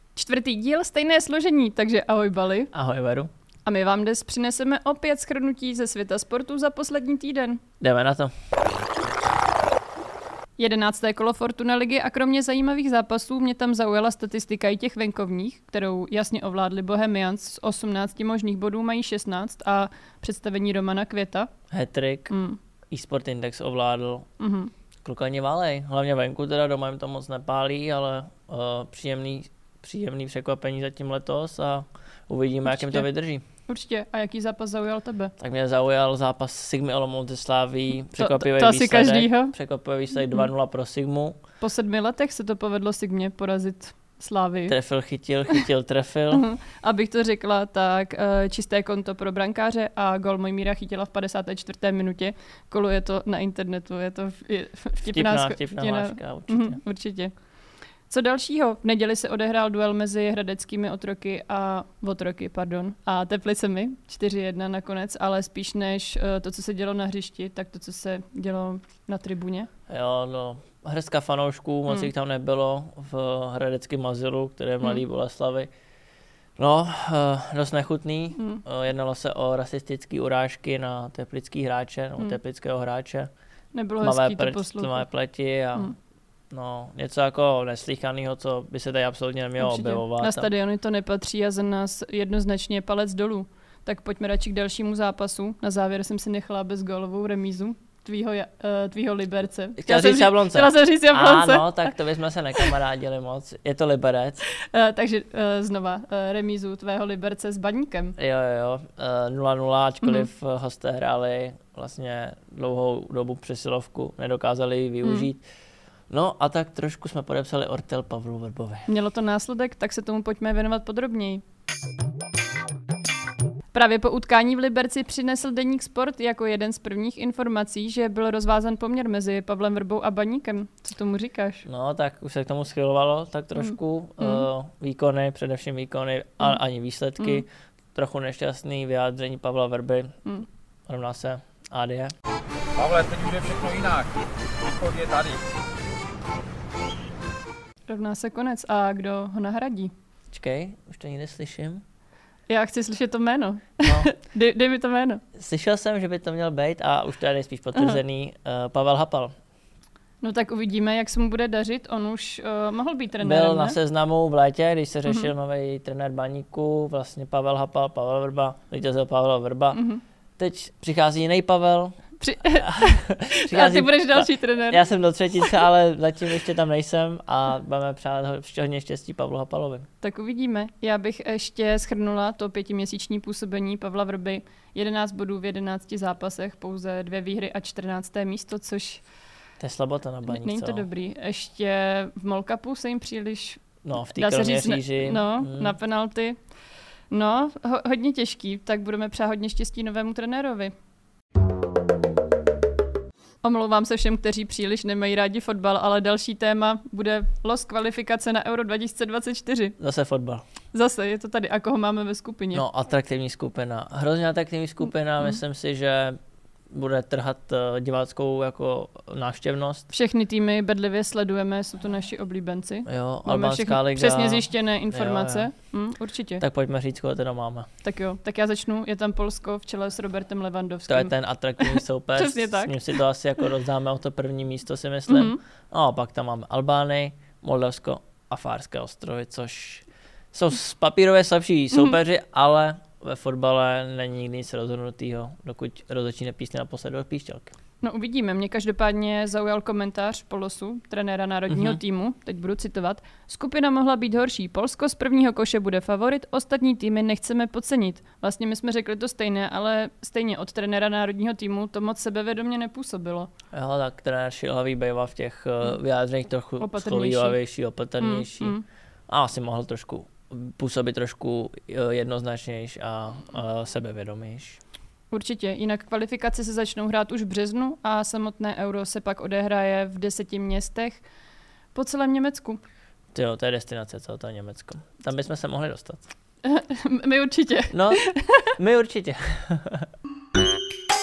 Čtvrtý díl, stejné složení, takže ahoj Bali. Ahoj Veru. A my vám dnes přineseme opět schrnutí ze světa sportu za poslední týden. Jdeme na to. Jedenácté kolo Fortuna ligy a kromě zajímavých zápasů mě tam zaujala statistika i těch venkovních, kterou jasně ovládli Bohemians z 18 možných bodů mají 16 a představení Romana Květa. Hetrik, Mm. e-sport index ovládl. Mm-hmm. Klukani válej, hlavně venku teda doma jim to moc nepálí, ale uh, příjemný, příjemný překvapení zatím letos a uvidíme, jak jim Určitě. to vydrží. Určitě. A jaký zápas zaujal tebe? Tak mě zaujal zápas Sigmy Olomouc se Sláví, překvapivý to asi výsledek, každýho. Mhm. překvapivý výsledek 2-0 pro Sigmu, Po sedmi letech se to povedlo Sigmě porazit Slávy. trefil, chytil, chytil, trefil. Abych to řekla, tak eh, čisté konto pro brankáře a gol Mojmíra chytila v 54. minutě. Koluje to na internetu, je to v- je v- vtipná, Vtipná, sko- vtipná vtipná- hláška, určitě. Mhm, určitě. Co dalšího? V neděli se odehrál duel mezi hradeckými otroky a otroky, pardon, a teplicemi 4-1 nakonec, ale spíš než eh, to, co se dělo na hřišti, tak to, co se dělo na tribuně. Jo, no, hrstka fanoušků, moc Hmm. hmm. jich tam nebylo v Hradeckém azylu, které je mladý Hmm. hmm. Boleslavi. No, eh, dost nechutný. Hmm. Eh, Jednalo se o rasistické urážky na teplický hráče, nebo Hmm. hmm. teplického hráče. Nebylo Tmavé, hezký to pleť, tmavé poslouchat. pleti a Hmm. hmm. no, něco jako neslýchaného, co by se tady absolutně nemělo Určitě. objevovat. Na A- stadiony to nepatří a za nás jednoznačně palec dolů. Tak pojďme radši k dalšímu zápasu. Na závěr jsem si nechala bezgólovou remízu tvýho, ja- eh, tvýho Liberce. Chtěla jsem říct Jablonce. Chtěla jsem říct Jablonce. Ano, tak to bychom se nekamarádili moc. Je to Liberec. Eh, takže eh, znova eh, remízu tvého Liberce s Baníkem. Jo, jo, jo, eh, 0-0, ačkoliv mm hosté hráli vlastně dlouhou dobu přesilovku, nedokázali ji využít. No a tak trošku jsme podepsali Ortel Pavlu Vrbovi. Mělo to následek, tak se tomu pojďme věnovat podrobněji. Právě po utkání v Liberci přinesl Deník Sport jako jeden z prvních informací, že byl rozvázan poměr mezi Pavlem Vrbou a Baníkem. Co tomu říkáš? No tak už se k tomu schylovalo tak trošku, Mm. mm. Uh, výkony, především výkony, a Mm. ani výsledky, Mm. trochu nešťastný vyjádření Pavla Vrby, Mm. rovná se ADE. Pavle, teď už je všechno jinak. Východ je tady. Rovná se konec. A kdo ho nahradí? Čkej, už to někde slyším. Já chci slyšet to jméno. No, Dej, dej mi to jméno. slyšel jsem, že by to měl být a už to je nejspíš potvrzený uh, Pavel Hapal. No tak uvidíme, jak se mu bude dařit. On už uh, mohl být trenérem, Byl ne? Mhm. na seznamu v létě, když se řešil mm-hmm. nový trenér baníku, vlastně Pavel Hapal, Pavel Vrba, vítězil Pavel Vrba. Mhm. Mm-hmm. Teď přichází jiný Pavel. Při... a Přichází ty budeš Pa- další trenér. Já jsem do třetice, ale zatím ještě tam nejsem a budeme přát ho- hodně štěstí Pavlu Hapalovi. Tak uvidíme. Já bych ještě schrnula to pětiměsíční působení Pavla Vrby. 11 bodů v 11 zápasech, pouze dvě výhry a 14. místo, což To je slabota na baníce. není to no. dobrý. Ještě v Molkapu se jim příliš No, v té Dá se kromě říct, ne- říži. no, Mm. na penalty. No, ho, hodně těžký, tak budeme přát hodně štěstí novému trenérovi. Omlouvám se všem, kteří příliš nemají rádi fotbal, ale další téma bude los kvalifikace na Euro 2024. Zase fotbal. Zase je to tady, a koho máme ve skupině. No, atraktivní skupina. Hrozně atraktivní skupina, Mhm. myslím si, že bude trhat eh, diváckou jako návštěvnost. Všechny týmy bedlivě sledujeme, jsou to naši oblíbenci. Jo, Máme albánská No, liga. přesně zjištěné informace. Jo, Mm, určitě. Tak. Tak pojďme říct, koho teda máme. tak jo, tak já začnu. Je tam Polsko v čele s Robertem Levandovským. To je ten atraktivní soupeř. Přesně tak. S ním si to asi jako rozdáme o to první místo, si myslím. Mhm. Mm-hmm. No a pak tam máme Albány, Moldavsko a Fárské ostrovy, což jsou z papírově Mhm. slabší soupeři, mm-hmm. ale ve fotbale není nikdy nic rozhodnutého, dokud rozhodčí nepísne naposled do píšťalky. No uvidíme. Mě každopádně zaujal komentář Polosu, trenéra národního Mhm. týmu. Teď budu citovat. Skupina mohla být horší. Polsko z prvního koše bude favorit, ostatní týmy nechceme podcenit. Vlastně my jsme řekli to stejné, ale stejně od trenéra národního týmu to moc sebevědomě nepůsobilo. Jo, tak trenér Šilhavý bývá v těch eh, vyjádřeních trochu Mhm. Opatrnější. schovývavější, opatrnější. Mm, mm. A asi mohl trošku působit trošku eh, jednoznačnější a eh, sebevědomější. Určitě, jinak kvalifikace se začnou hrát už v březnu a samotné euro se pak odehraje v deseti městech po celém Německu. Ty Jo, to je destinace, co to je Německo. Tam bychom se mohli dostat. My určitě. No, my určitě.